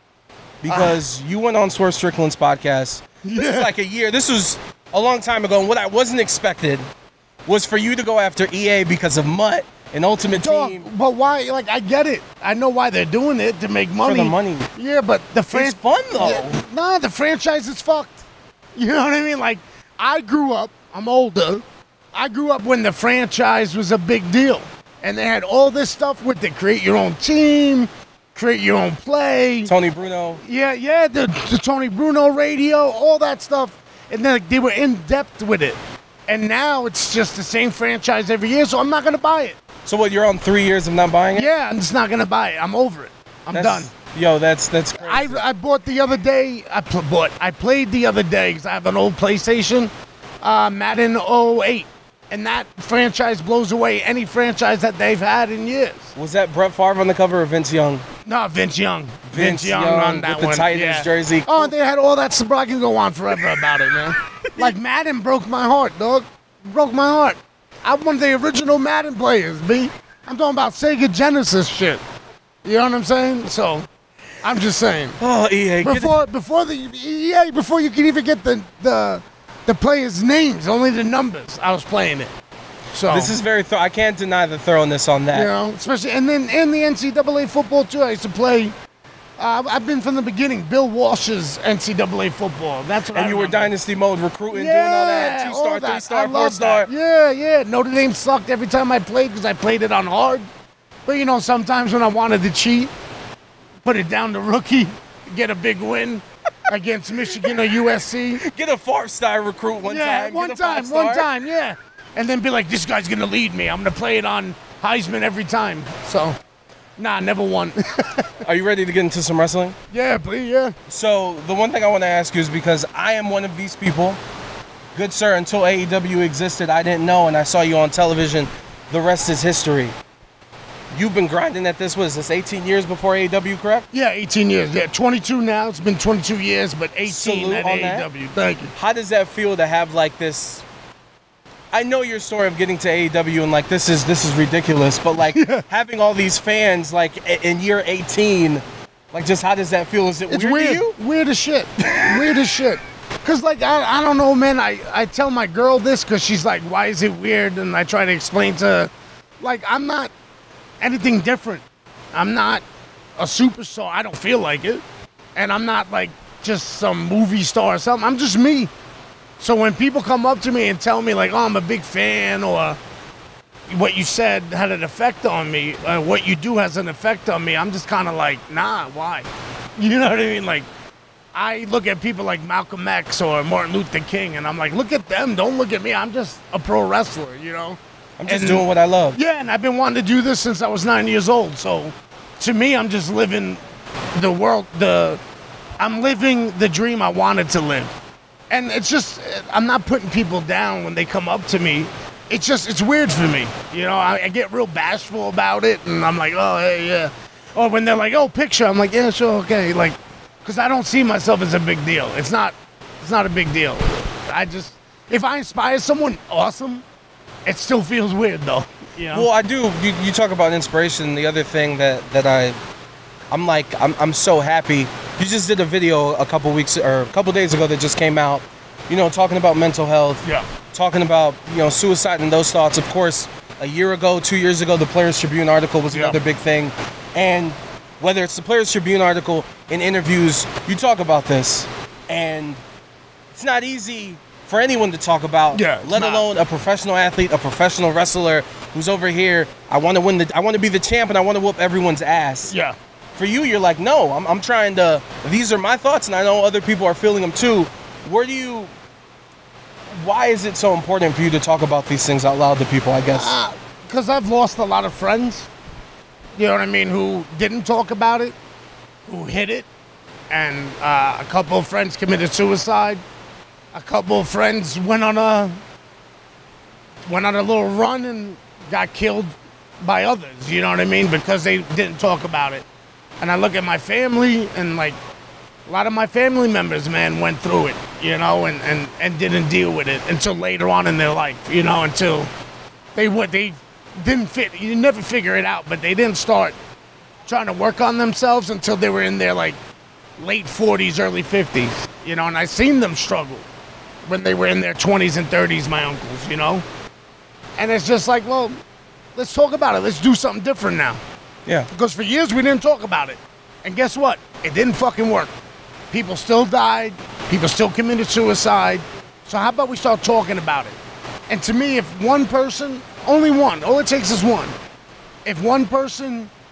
because you went on Swerve Strickland's podcast. This is like a year. This was a long time ago. And what I wasn't expected was for you to go after EA because of Mutt and Ultimate Dog, Team. but why? Like, I get it. I know why they're doing it to make money. For the money. Yeah, but the fran- It's fun though. Yeah, nah, the franchise is fucked. You know what I mean? Like, I grew up. I'm older. I grew up when the franchise was a big deal, and they had all this stuff with it. Create your own team, create your own play. Tony Bruno. Yeah, yeah, the, the Tony Bruno radio, all that stuff. And then like, they were in depth with it. And now it's just the same franchise every year, so I'm not gonna buy it. So what? You're on three years of not buying it. Yeah, I'm just not gonna buy it. I'm over it. I'm That's- done. Yo, that's that's crazy. I, I bought the other day. I pl- bought. I played the other day because I have an old PlayStation, uh, Madden 08, and that franchise blows away any franchise that they've had in years. was that Brett Favre on the cover or Vince Young? No, Vince Young. Vince Young with the one. Titans yeah. jersey. Oh, they had all that. I can go on forever about it, man. like Madden broke my heart, dog. Broke my heart. I'm one of the original Madden players, B. I'm talking about Sega Genesis shit. You know what I'm saying? So, I'm just saying. Oh, EA. Before before the EA before you could even get the the the players' names, only the numbers. I was playing it. So This is very. Th- I can't deny the thoroughness on that. you know, especially and then in the NCAA football too. I used to play. Uh, I've been from the beginning. Bill Walsh's NCAA football. That's what I And you were dynasty mode, recruiting, doing all that, two star, that. three star, four star. that. Yeah, yeah. Notre Dame sucked every time I played because I played it on hard. But you know, sometimes when I wanted to cheat, put it down to rookie, get a big win against Michigan or USC. Get a four star recruit one yeah, time. one time, one time, yeah. And then be like, this guy's gonna lead me. I'm gonna play it on Heisman every time. So, nah, never won. Are you ready to get into some wrestling? yeah, please, yeah. So the one thing I want to ask you is because I am one of these people. Good sir, until AEW existed, I didn't know, and I saw you on television. The rest is history. You've been grinding at this. Was this 18 years before AEW, correct? Yeah, 18 years. Yeah, 22 now. It's been 22 years, but 18 Salute at. AEW. Thank you. How does that feel to have like this I know your story of getting to AEW and like this is this is ridiculous, but like having all these fans like in year 18, like just how does that feel? Is it It's weird, weird. to you? Weird as shit. weird as shit. Cause like I, I don't know, man. I, I tell my girl this because she's like, why is it weird? And I try to explain to, her, like I'm not anything different. I'm not a superstar. I don't feel like it, and I'm not like just some movie star or something. I'm just me. So when people come up to me and tell me like, oh, I'm a big fan or what you said had an effect on me, uh, what you do has an effect on me, I'm just kind of like, nah, why? You know what I mean? Like, I look at people like Malcolm X or Martin Luther King, and I'm like, look at them. Don't look at me. I'm just a pro wrestler, you know? I'm just And- doing what I love. Yeah, and I've been wanting to do this since I was nine years old. So, to me, I'm just living the world. The I'm living the dream I wanted to live, and it's just I'm not putting people down when they come up to me. It's just it's weird for me, you know. I, I get real bashful about it, and I'm like, oh hey yeah, or when they're like, oh picture, I'm like, yeah sure okay, like, because I don't see myself as a big deal. It's not it's not a big deal. I just if I inspire someone, awesome. It still feels weird though. Yeah. Well, I do. You, you talk about inspiration. The other thing that that I, I'm like, I'm I'm so happy. You just did a video a couple weeks or a couple days ago that just came out. You know, talking about mental health. Yeah. Talking about you know suicide and those thoughts. Of course, a year ago, two years ago, the Players Tribune article was Yeah. another big thing, and whether it's the Players Tribune article in interviews, you talk about this, and it's not easy for anyone to talk about. Yeah, let not. alone a professional athlete, a professional wrestler who's over here. I want to win the. I want to be the champ, and I want to whoop everyone's ass. Yeah. For you, you're like, no, I'm, I'm trying to. These are my thoughts, and I know other people are feeling them too. Where do you? Why is it so important for you to talk about these things out loud to people? I guess. Because I've lost a lot of friends, you know what I mean, who didn't talk about it, who hid it, and uh, a couple of friends committed suicide. A couple of friends went on a went on a little run and got killed by others. You know what I mean? Because they didn't talk about it. And I look at my family and like a lot of my family members, man, went through it, you know, and, and, and didn't deal with it until later on in their life, you know, until they would they didn't fit you never figure it out, but they didn't start trying to work on themselves until they were in their like late 40s, early 50s, you know, and I seen them struggle when they were in their 20s and 30s, my uncles, you know. And it's just like, well, let's talk about it. Let's do something different now. yeah. Because for years we didn't talk about it. And guess what? It didn't fucking work. People still died. People still committed suicide. So how about we start talking about it? And to me, if one person, only one, all it takes is one. If one person,